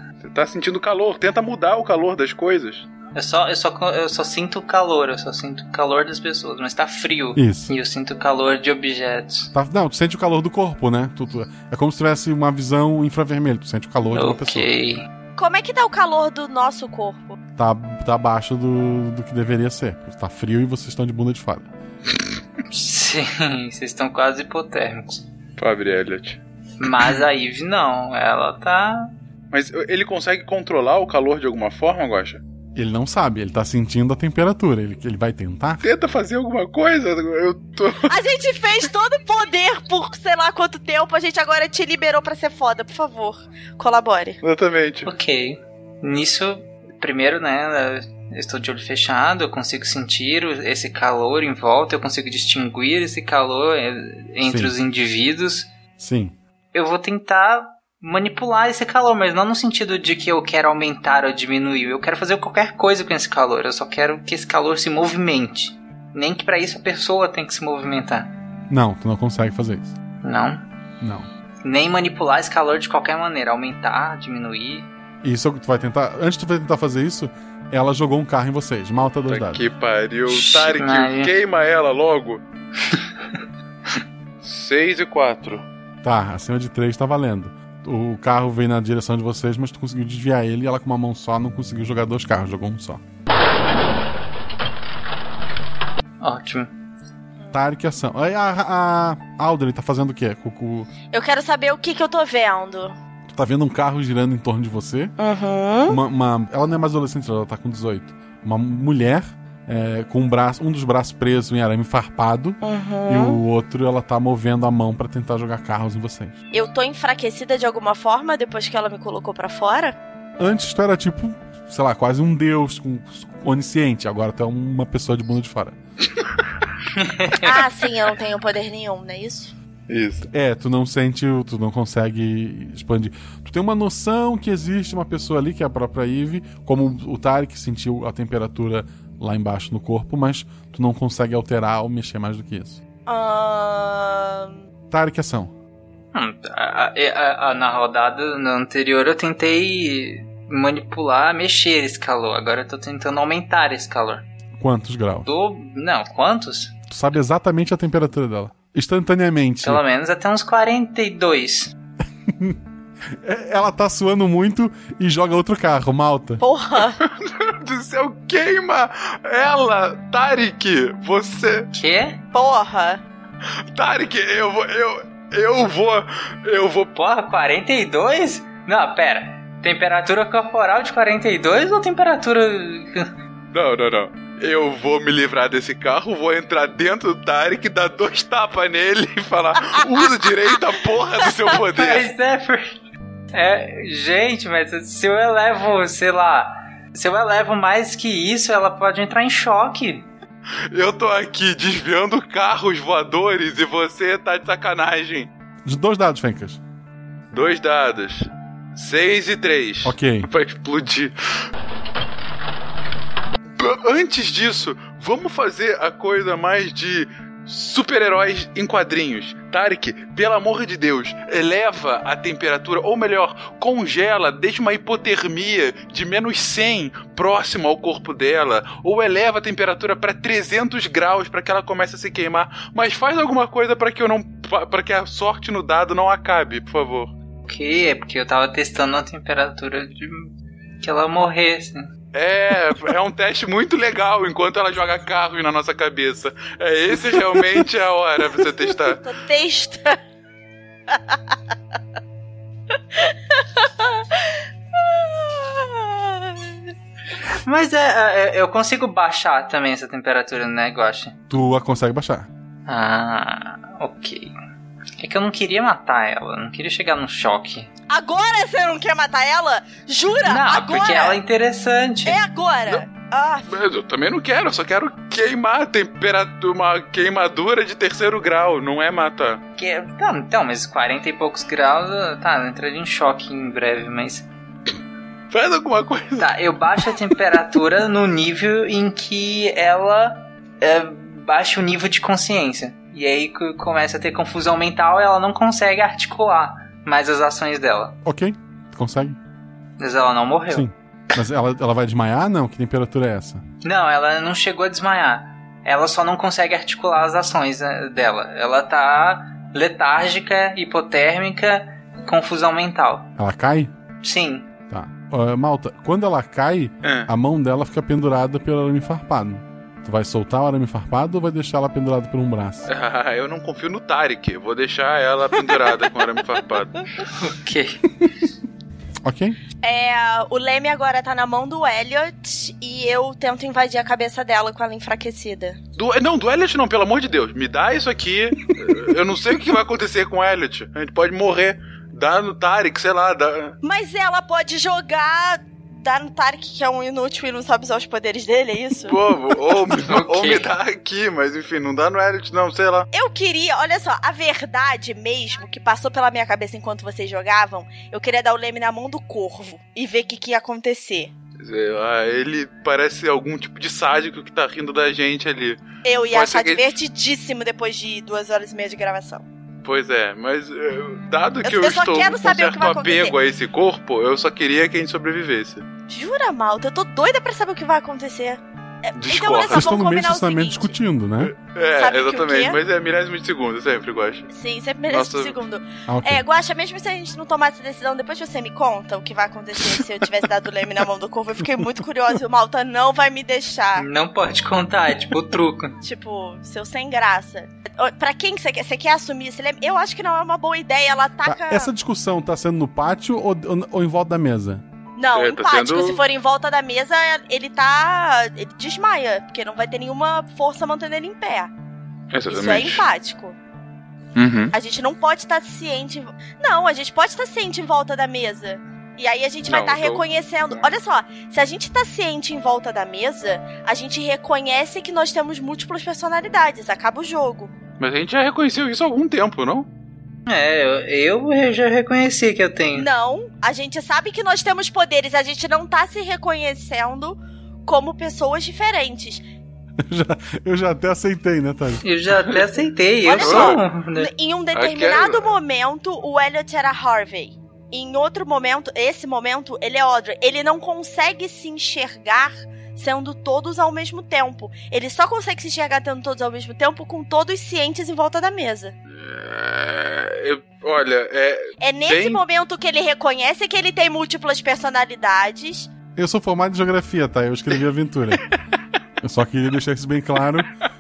Você tá sentindo calor, tenta mudar o calor das coisas. Eu só, eu, só, eu só sinto o calor, eu só sinto o calor das pessoas, mas tá frio. Isso. E eu sinto o calor de objetos. Tá, não, tu sente o calor do corpo, né? Tu, tu, é como se tivesse uma visão infravermelha, tu sente o calor okay. de uma pessoa. Ok. Como é que tá o calor do nosso corpo? Tá, tá abaixo do, do que deveria ser. Tá frio e vocês estão de bunda de fada. Sim, vocês estão quase hipotérmicos. Pobre Elliot. Mas a Eve não, ela tá. Mas ele consegue controlar o calor de alguma forma, Gosta? Ele não sabe, ele tá sentindo a temperatura. Ele, ele vai tentar? Tenta fazer alguma coisa? Eu tô. A gente fez todo o poder por sei lá quanto tempo, a gente agora te liberou para ser foda, por favor. Colabore. Exatamente. Ok. Nisso, primeiro, né, eu estou de olho fechado, eu consigo sentir esse calor em volta, eu consigo distinguir esse calor é, entre Sim. os indivíduos. Sim. Eu vou tentar manipular esse calor, mas não no sentido de que eu quero aumentar ou diminuir. Eu quero fazer qualquer coisa com esse calor. Eu só quero que esse calor se movimente. Nem que para isso a pessoa tem que se movimentar. Não, tu não consegue fazer isso. Não? Não. Nem manipular esse calor de qualquer maneira, aumentar, diminuir. Isso é tu vai tentar. Antes tu vai tentar fazer isso, ela jogou um carro em vocês. Malta dois dados. Que pariu. Tarek, Maria. queima ela logo. 6 e 4. Tá, acima de 3 tá valendo. O carro veio na direção de vocês, mas tu conseguiu desviar ele e ela com uma mão só não conseguiu jogar dois carros, jogou um só. Ótimo. Tarek ação. A, a, a Aldrin tá fazendo o quê? Cucu... Eu quero saber o que, que eu tô vendo. Tá vendo um carro girando em torno de você. Aham. Uma, uma- ela não é mais adolescente, ela tá com 18. Uma mulher é, com um, braço, um dos braços preso em arame farpado. Uhum. E o outro, ela tá movendo a mão pra tentar jogar carros em vocês. Eu tô enfraquecida de alguma forma depois que ela me colocou pra fora? Antes tu era tipo, sei lá, quase um deus com, onisciente. Agora tu é uma pessoa de bunda de fora. ah, sim, eu não tenho poder nenhum, não é isso? Isso. É, tu não sente, tu não consegue expandir. Tu tem uma noção que existe uma pessoa ali, que é a própria Eve, como o Tarek sentiu a temperatura lá embaixo no corpo, mas tu não consegue alterar ou mexer mais do que isso. Ahn. Tarek, é ação. Hum, a- a- a- na rodada na anterior eu tentei manipular, mexer esse calor. Agora eu tô tentando aumentar esse calor. Quantos graus? Do... Não, quantos? Tu sabe exatamente a temperatura dela. Instantaneamente. Pelo menos até uns 42. É- Ela tá suando muito e joga outro carro, malta. Porra! Meu Deus do céu, queima ela, Tarek, você. Quê? Porra! Tarek, eu vou. Eu, eu vou. Eu vou. Porra, 42? Não, pera. Temperatura corporal de 42 ou temperatura. Não, não, não. Eu vou me livrar desse carro, vou entrar dentro do Tarek, dar dois tapas nele e falar: usa direito a porra do seu poder. Mas é, por- é, gente, mas se eu elevo, sei lá. Se eu elevo mais que isso, ela pode entrar em choque. Eu tô aqui desviando carros voadores e você tá de sacanagem. De dois dados, Fencas. Dois dados. Seis e três. Ok. Vai explodir. B- Antes disso, vamos fazer a coisa mais de super-heróis em quadrinhos. Tarek, pelo amor de Deus, eleva a temperatura, ou melhor, congela, deixa uma hipotermia de menos 100 próximo ao corpo dela, ou eleva a temperatura para 300 graus para que ela comece a se queimar. Mas faz alguma coisa para que eu não, para que a sorte no dado não acabe, por favor. Que é porque eu tava testando a temperatura de que ela morresse. É, é um teste muito legal enquanto ela joga carros na nossa cabeça. É, esse realmente é a hora pra você testar. Tô testa. Mas é, é- eu consigo baixar também essa temperatura, né, Guache? Tu a consegue baixar. Ah, ok. É que eu não queria matar ela, eu não queria chegar num choque. Agora você não quer matar ela? Jura? Não, agora? porque ela é interessante. É agora! Ah, Mas eu também não quero, eu só quero queimar a temperatura, uma queimadura de terceiro grau, não é matar. Que, tá, então, mas 40 e poucos graus, tá, ela entraria em choque em breve, mas. Faz alguma coisa. Tá, eu baixo a temperatura no nível em que ela é, baixa o nível de consciência. E aí co- começa a ter confusão mental e ela não consegue articular mais as ações dela. Ok, tu consegue. Mas ela não morreu. Sim. Mas ela, ela vai desmaiar? Não, que temperatura é essa? Não, ela não chegou a desmaiar. Ela só não consegue articular as ações né, dela. Ela tá letárgica, hipotérmica, confusão mental. Ela cai? Sim. Tá. Ó, Malta, quando ela cai, a mão dela fica pendurada pelo arame farpado. Tu vai soltar o arame farpado ou vai deixar ela pendurada por um braço? Ah, eu não confio no Tarek, eu vou deixar ela pendurada com o arame farpado. Ok. Ok? é, o Leme agora tá na mão do Elliot e eu tento invadir a cabeça dela com ela enfraquecida. Do, não, do Elliot não, pelo amor de Deus. Me dá isso aqui. Eu não sei o que vai acontecer com o Elliot. A gente pode morrer. Dá no Tarek, sei lá, dá. Mas ela pode jogar. Dar no Tarek, que é um inútil e não sabe usar os poderes dele, é isso? Pô, ou, me- ou me dá aqui, mas enfim, não dá no Elliot, não, sei lá. Eu queria, olha só, a verdade mesmo que passou pela minha cabeça enquanto vocês jogavam, eu queria dar o leme na mão do corvo e ver o que, que ia acontecer. Sei lá, ah, ele parece algum tipo de sádico que tá rindo da gente ali. Eu ia Pode ser achar que ele- divertidíssimo depois de duas horas e meia de gravação. Pois é, mas eh, dado que Eu- eu, eu só estou quero com saber o que certo vai acontecer. apego a esse corpo, eu só queria que a gente sobrevivesse. Jura, Malta? Eu tô doida pra saber o que vai acontecer. É, Então, Discorda. Vocês estão no meio do estacionamento discutindo, né? É, Sabe que o exatamente. quê? Mas é milésimo de segundo, sempre, Guaxa. Sim, sempre merece um Nossa. segundo. Ah, ok. É, Guaxa, mesmo se a gente não tomasse decisão, depois você me conta o que vai acontecer se eu tivesse dado o leme na mão do corvo. Eu fiquei muito curiosa e o Malta não vai me deixar. Não pode contar, é tipo o truco. Tipo, seu sem graça. Ó, Pra quem que você quer? Você quer assumir esse leme? Eu acho que não é uma boa ideia. Ela Tá, ataca. essa discussão tá sendo no pátio ou, ou- ou em volta da mesa? Não, É, tá empático. sendo- Se for em volta da mesa, ele tá. Ele desmaia, porque não vai ter nenhuma força mantendo ele em pé. Isso é empático. Uhum. A gente não pode estar ciente. em- Não, a gente pode estar ciente em volta da mesa. E aí a gente vai Não, estar eu- reconhecendo. Olha só, se a gente tá ciente em volta da mesa, a gente reconhece que nós temos múltiplas personalidades. Acaba o jogo. Mas a gente já reconheceu isso há algum tempo, não? É, eu, eu já reconheci que eu tenho. Não, a gente sabe que nós temos poderes, a gente não tá se reconhecendo como pessoas diferentes. Eu já, eu já até aceitei, né, Thalys? Eu já até aceitei. Olha eu só, sou. n- em um determinado momento, o Elliot era Harvey. Em outro momento, esse momento, ele é Audrey. Ele não consegue se enxergar sendo todos ao mesmo tempo. Ele só consegue se enxergar sendo todos ao mesmo tempo com todos cientes em volta da mesa. É, eu- olha, é. É nesse Bem- momento que ele reconhece que ele tem múltiplas personalidades. Eu sou formado em geografia, tá? Eu escrevi aventura. eu só queria deixar isso bem claro.